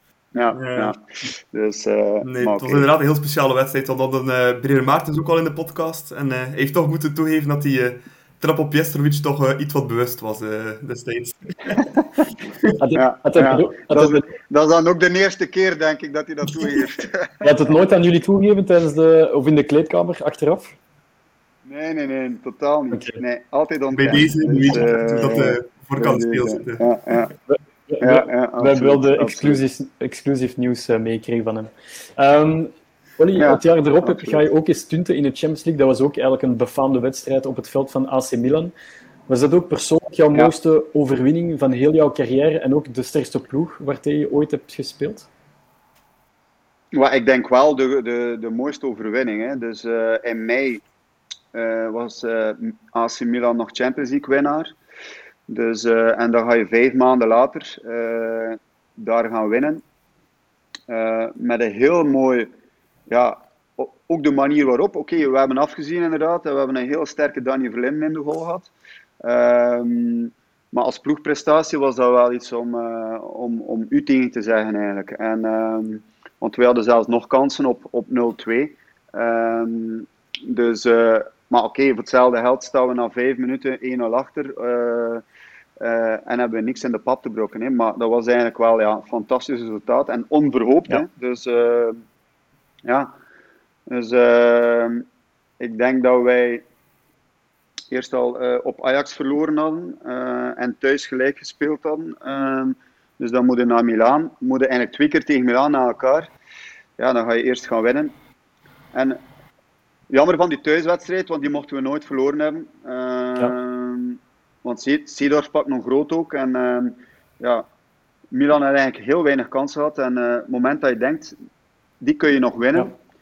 Ja, ja, ja. Dus, nee, het was okay. inderdaad een heel speciale wedstrijd. Want dan uh, Breer Maartens ook al in de podcast. En heeft toch moeten toegeven dat hij trap op Jestrovic toch uh, iets wat bewust was uh, destijds. ja, dat, is, dat, is, dan ook de eerste keer, denk ik, dat hij dat toegeeft. Hij had het nooit aan jullie toegegeven tijdens de, of in de kleedkamer achteraf? Nee, nee, nee, totaal niet. Okay. Nee, altijd ontdekt. Bij deze dus, weet uh, dat de voorkant speel zit. Ja, ja. We, we, ja, ja, we hebben wel de exclusief, exclusief nieuws uh, meegekregen van hem. Um, Olly, ja, het jaar erop absoluut. ga je ook eens stunten in de Champions League. Dat was ook eigenlijk een befaamde wedstrijd op het veld van AC Milan. Was dat ook persoonlijk jouw ja. mooiste overwinning van heel jouw carrière en ook de sterkste ploeg waar je ooit hebt gespeeld? Ja, ik denk wel de, de, de mooiste overwinning. Hè. Dus uh, in mei uh, was uh, AC Milan nog Champions League winnaar. Dus, en dan ga je vijf maanden later daar gaan winnen. met een heel mooi ja, ook de manier waarop. Oké, okay, we hebben afgezien inderdaad. We hebben een heel sterke Daniel Verlinden in de goal gehad. Um, maar als ploegprestatie was dat wel iets om, uh, om, om u tegen te zeggen eigenlijk. En, um, want we hadden zelfs nog kansen op, op 0-2. Um, dus, uh, maar oké, okay, voor hetzelfde geld staan we na vijf minuten 1-0 achter. Uh, en hebben we niks in de pap te brokken. Hè. Maar dat was eigenlijk wel ja, een fantastisch resultaat en onverhoopt. Ja. Hè. Dus ja, dus uh, ik denk dat wij eerst al uh, op Ajax verloren hadden en thuis gelijk gespeeld hadden. Ehm, dus dan moeten naar Milaan. Moeten eigenlijk twee keer tegen Milaan na elkaar. Ja, dan ga je eerst gaan winnen. En jammer van die thuiswedstrijd, want die mochten we nooit verloren hebben. Ja. Want Seedorf pakt nog groot ook. En ja, Milan had eigenlijk heel weinig kansen gehad. En uh, het moment dat je denkt, die kun je nog winnen,